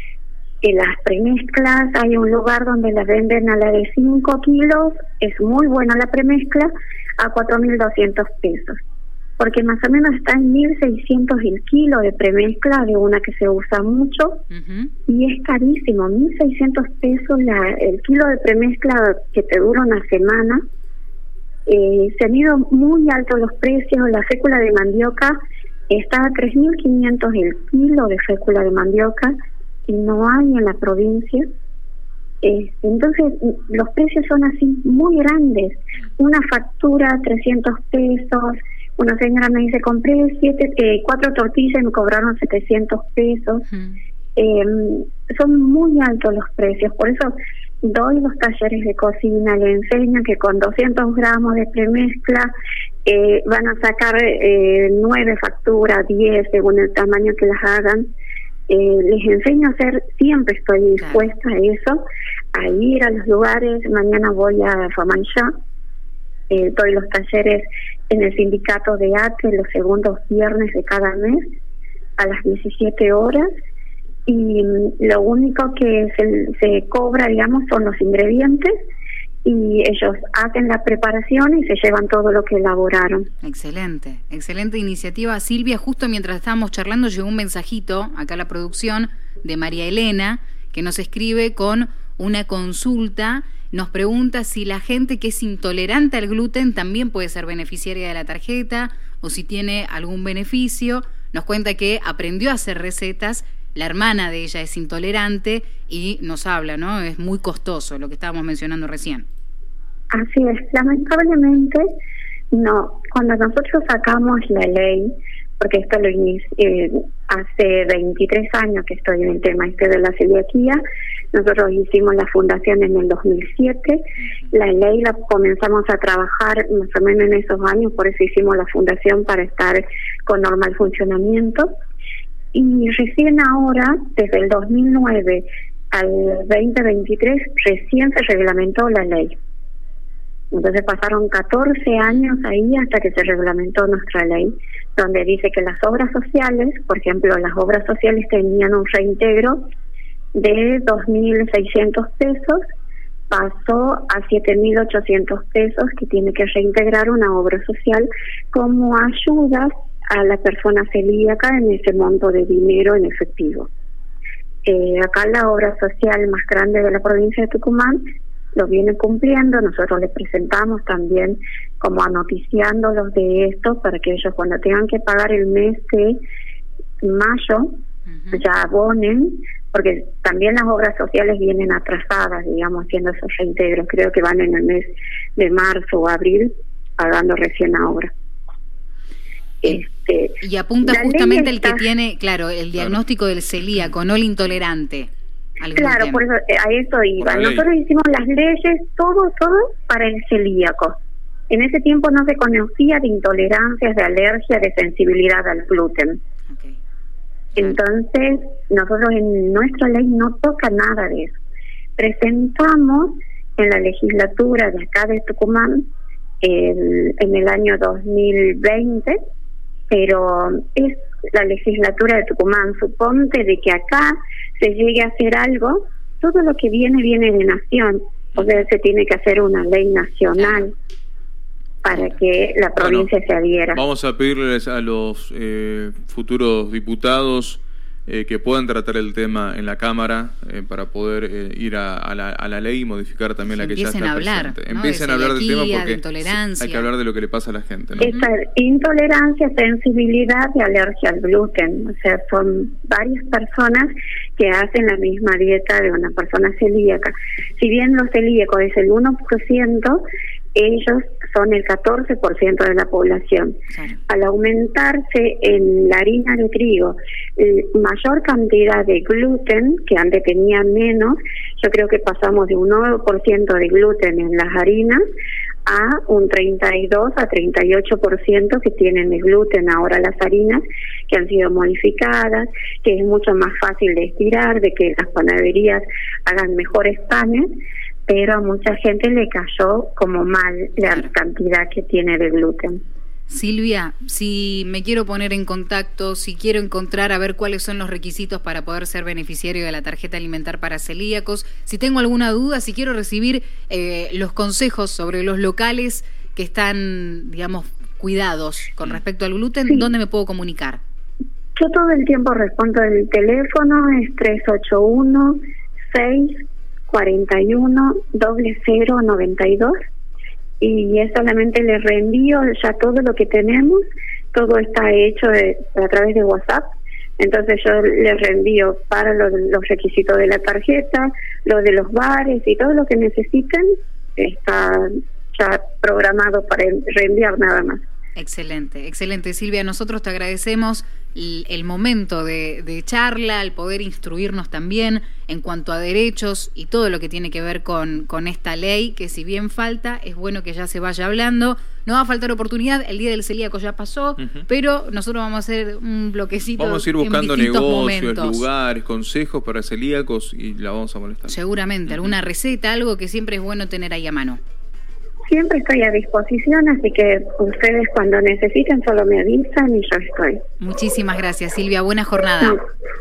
en las premezclas hay un lugar donde las venden a la de 5 kilos, es muy buena la premezcla, a 4.200 pesos. Porque más o menos está en 1.600 el kilo de premezcla de una que se usa mucho y es carísimo, 1.600 pesos la, el kilo de premezcla que te dura una semana. Eh, se han ido muy altos los precios, la fécula de mandioca está a 3.500 el kilo de fécula de mandioca y no hay en la provincia. Eh, entonces, los precios son así muy grandes. Una factura, 300 pesos. Una señora me dice, compré siete, eh, cuatro tortillas y me cobraron 700 pesos. Em, son muy altos los precios. Por eso doy los talleres de cocina, le enseño que con 200 gramos de premezcla eh, van a sacar eh, nueve facturas, 10 según el tamaño que las hagan eh, les enseño a hacer, siempre estoy dispuesta a eso, a ir a los lugares, mañana voy a Famanchá, eh, doy los talleres en el sindicato de ATE los segundos viernes de cada mes a las 17 horas. Y lo único que se, se cobra, digamos, son los ingredientes y ellos hacen la preparación y se llevan todo lo que elaboraron. Excelente, excelente iniciativa. Silvia, justo mientras estábamos charlando llegó un mensajito acá a la producción de María Elena que nos escribe con una consulta. Nos pregunta si la gente que es intolerante al gluten también puede ser beneficiaria de la tarjeta o si tiene algún beneficio. Nos cuenta que aprendió a hacer recetas la hermana de ella es intolerante y nos habla, ¿no? Es muy costoso lo que estábamos mencionando recién. Así es, lamentablemente no. Cuando nosotros sacamos la ley, porque esto lo eh, hace 23 años que estoy en el tema este de la celiaquía, nosotros hicimos la fundación en el 2007, la ley la comenzamos a trabajar más o menos en esos años, por eso hicimos la fundación para estar con normal funcionamiento. Y recién ahora, desde el 2009 al 2023, recién se reglamentó la ley. Entonces pasaron 14 años ahí hasta que se reglamentó nuestra ley, donde dice que las obras sociales, por ejemplo, las obras sociales tenían un reintegro de 2.600 pesos, pasó a 7.800 pesos que tiene que reintegrar una obra social como ayuda a la persona celíaca en ese monto de dinero en efectivo. Eh, acá la obra social más grande de la provincia de Tucumán lo viene cumpliendo, nosotros les presentamos también como anoticiándolos de esto para que ellos cuando tengan que pagar el mes de mayo ya abonen, porque también las obras sociales vienen atrasadas, digamos, haciendo esos reintegros, creo que van en el mes de marzo o abril pagando recién ahora. Este, y apunta justamente el que tiene, claro, el diagnóstico del celíaco, no el intolerante. Claro, por eso eh, a eso iba. Nosotros hicimos las leyes, todo, todo para el celíaco. En ese tiempo no se conocía de intolerancias, de alergia, de sensibilidad al gluten. Entonces, nosotros en nuestra ley no toca nada de eso. Presentamos en la legislatura de acá de Tucumán en el año 2020 pero es la legislatura de Tucumán. Suponte de que acá se llegue a hacer algo, todo lo que viene viene de nación, o sea, se tiene que hacer una ley nacional para que la provincia se adhiera. Vamos a pedirles a los eh, futuros diputados eh, que puedan tratar el tema en la Cámara eh, para poder eh, ir a, la, ley y modificar también la que ya está a hablar, Empiecen a hablar del tema porque hay que hablar de lo que le pasa a la gente. Esta intolerancia, sensibilidad y alergia al gluten. O sea, son varias personas que hacen la misma dieta de una persona celíaca. Si bien los celíacos es el 1%, ellos son el 14% de la población. Al aumentarse en la harina de trigo mayor cantidad de gluten, que antes tenía menos, yo creo que pasamos de un 9% de gluten en las harinas a un 32 a 38% que tienen de gluten ahora las harinas que han sido modificadas, que es mucho más fácil de estirar, de que las panaderías hagan mejores panes pero a mucha gente le cayó como mal la cantidad que tiene de gluten. Silvia, si me quiero poner en contacto, si quiero encontrar a ver cuáles son los requisitos para poder ser beneficiario de la tarjeta alimentar para celíacos, si tengo alguna duda, si quiero recibir eh, los consejos sobre los locales que están, digamos, cuidados con respecto al gluten, ¿dónde me puedo comunicar? Yo todo el tiempo respondo el teléfono, es 381 6 41 0092 y es solamente le reenvío ya todo lo que tenemos, todo está hecho a través de WhatsApp, entonces yo les reenvío para los requisitos de la tarjeta, lo de los bares y todo lo que necesiten está ya programado para reenviar nada más. Excelente, excelente. Silvia, nosotros te agradecemos el, momento de, charla, el poder instruirnos también en cuanto a derechos y todo lo que tiene que ver con, con esta ley, que si bien falta, es bueno que ya se vaya hablando. No va a faltar oportunidad, el Día del Celíaco ya pasó, pero nosotros vamos a hacer un bloquecito. Vamos a ir buscando negocios, lugares, consejos para celíacos y la vamos a molestar. Seguramente, alguna receta, algo que siempre es bueno tener ahí a mano. Siempre estoy a disposición, así que ustedes cuando necesiten solo me avisan y yo estoy. Muchísimas gracias, Silvia. Buena jornada.